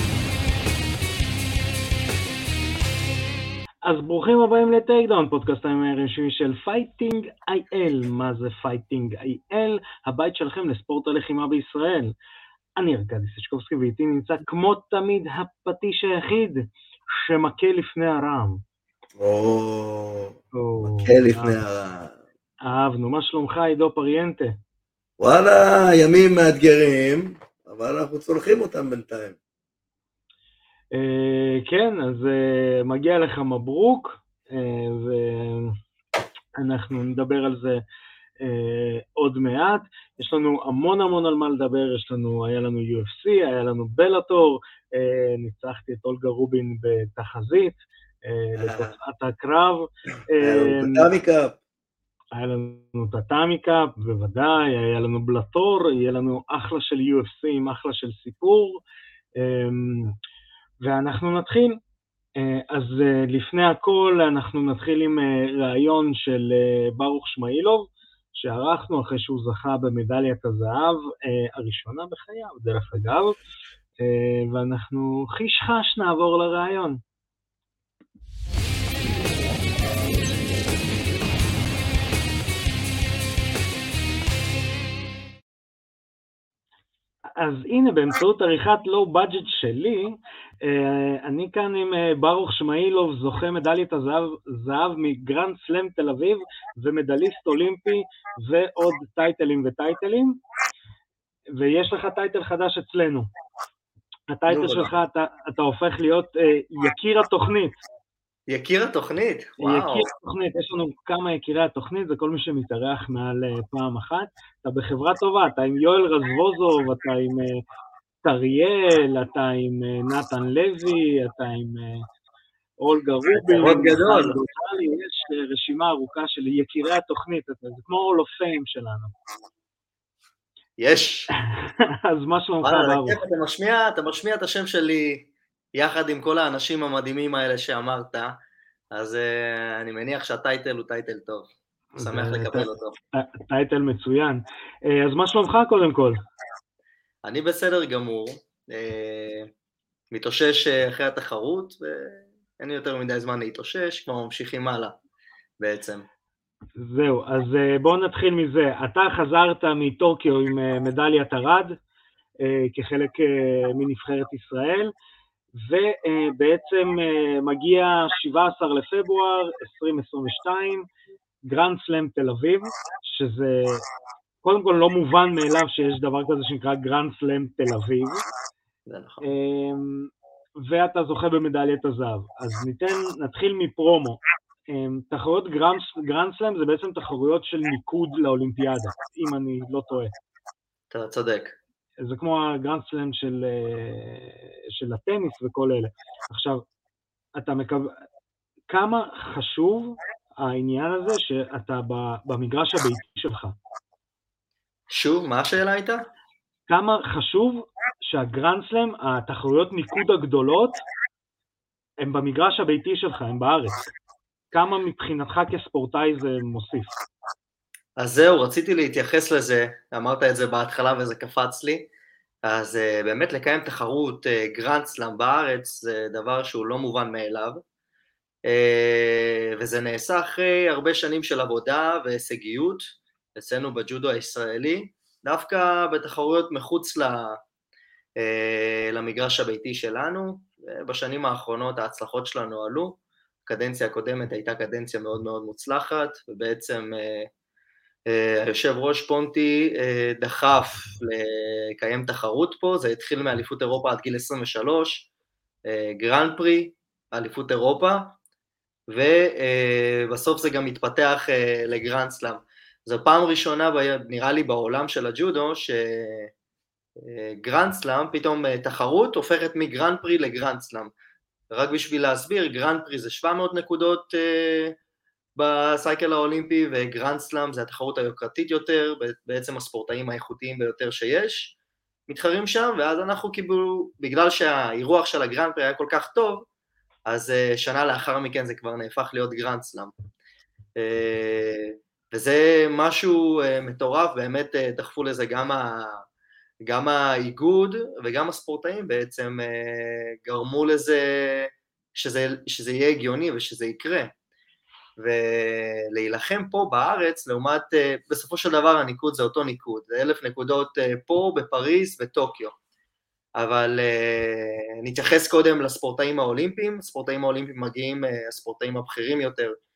אז ברוכים הבאים לטייק דאון, פודקאסט הרשמי של פייטינג איי-אל. מה זה פייטינג איי-אל? הבית שלכם לספורט הלחימה בישראל. אני ארכדי סצ'קובסקי ואיתי נמצא כמו תמיד הפטיש היחיד שמכה לפני הרעם. או, מכה לפני הרעם. אהבנו, מה שלומך עידו פריאנטה? וואלה, ימים מאתגרים, אבל אנחנו צולחים אותם בינתיים. אה, כן, אז uh, מגיע לך מברוק, uh, ואנחנו נדבר על זה uh, עוד מעט. יש לנו המון המון על מה לדבר, יש לנו, היה לנו UFC, היה לנו בלאטור, uh, ניצחתי את אולגה רובין בתחזית, uh, לתוצאת הקרב. היה לנו את הטאמי קאפ, בוודאי, היה לנו בלטור, יהיה לנו אחלה של UFC עם אחלה של סיפור. Um, ואנחנו נתחיל. אה, אז אה, לפני הכל אנחנו נתחיל עם אה, ראיון של ברוך שמאילוב, שערכנו אחרי שהוא זכה במדליית הזהב הראשונה בחייו, דרך אגב, ואנחנו חיש חש נעבור לראיון. אז הנה, באמצעות עריכת לואו בדג'ט שלי, אה, אני כאן עם אה, ברוך שמאילוב, זוכה מדליית הזהב מגרנד סלאם תל אביב, ומדליסט אולימפי, ועוד טייטלים וטייטלים, ויש לך טייטל חדש אצלנו. הטייטל שלך, אתה, אתה הופך להיות אה, יקיר התוכנית. יקיר התוכנית? וואו. יקיר התוכנית, יש לנו כמה יקירי התוכנית, זה כל מי שמתארח מעל uh, פעם אחת. אתה בחברה טובה, אתה עם יואל רזבוזוב, אתה עם טריאל, אתה עם uh, נתן לוי, אתה עם אולגה רובין. מאוד גדול. יש רשימה ארוכה של יקירי התוכנית, זה כמו fame שלנו. יש. אז מה שלומך, ברוך? אתה משמיע את השם שלי יחד עם כל האנשים המדהימים האלה שאמרת, אז uh, אני מניח שהטייטל הוא טייטל טוב. שמח לקבל אותו. טייטל מצוין. Uh, אז מה שלומך קודם כל? אני בסדר גמור. Uh, מתאושש אחרי התחרות, ואין לי יותר מדי זמן להתאושש, כבר ממשיכים הלאה בעצם. זהו, אז בואו נתחיל מזה. אתה חזרת מטוקיו עם מדליית ארד, כחלק מנבחרת ישראל. ובעצם אה, מגיע 17 לפברואר 2022, גרנד סלאם תל אביב, שזה קודם כל לא מובן מאליו שיש דבר כזה שנקרא גרנד סלאם תל אביב. נכון. אמ, ואתה זוכה במדליית הזהב. אז ניתן, נתחיל מפרומו. אמ, תחרויות גרנד סלאם זה בעצם תחרויות של ניקוד לאולימפיאדה, אם אני לא טועה. אתה צודק. זה כמו הגרנד סלאם של, אה, של הטניס וכל אלה. עכשיו, אתה מקו... כמה חשוב העניין הזה שאתה במגרש הביתי שלך? שוב, מה השאלה הייתה? כמה חשוב שהגרנד סלאם, התחרויות ניקוד הגדולות, הם במגרש הביתי שלך, הם בארץ. כמה מבחינתך כספורטאי זה מוסיף? אז זהו, רציתי להתייחס לזה, אמרת את זה בהתחלה וזה קפץ לי, אז uh, באמת לקיים תחרות גרנד סלאם בארץ זה דבר שהוא לא מובן מאליו, uh, וזה נעשה אחרי הרבה שנים של עבודה והישגיות אצלנו בג'ודו הישראלי, דווקא בתחרויות מחוץ למגרש הביתי שלנו, בשנים האחרונות ההצלחות שלנו עלו, הקדנציה הקודמת הייתה קדנציה מאוד מאוד מוצלחת, ובעצם אה, היושב ראש פונטי אה, דחף לקיים תחרות פה, זה התחיל מאליפות אירופה עד גיל 23, אה, גרנד פרי, אליפות אירופה, ובסוף זה גם התפתח לגרנד סלאם. זו פעם ראשונה, נראה לי, בעולם של הג'ודו, שגרנד סלאם, פתאום תחרות הופכת מגרנד פרי לגרנד סלאם. רק בשביל להסביר, גרנד פרי זה 700 נקודות בסייקל האולימפי, וגרנד סלאם זה התחרות היוקרתית יותר, בעצם הספורטאים האיכותיים ביותר שיש, מתחרים שם, ואז אנחנו קיבלו, בגלל שהאירוח של הגרנד פרי היה כל כך טוב, אז uh, שנה לאחר מכן זה כבר נהפך להיות גרנד סלאם. Uh, וזה משהו מטורף, באמת דחפו לזה גם, ה, גם האיגוד וגם הספורטאים בעצם גרמו לזה שזה, שזה יהיה הגיוני ושזה יקרה. ולהילחם פה בארץ, לעומת, בסופו של דבר הניקוד זה אותו ניקוד, זה אלף נקודות פה, בפריז, וטוקיו. אבל uh, נתייחס קודם לספורטאים האולימפיים, הספורטאים האולימפיים מגיעים, הספורטאים הבכירים יותר,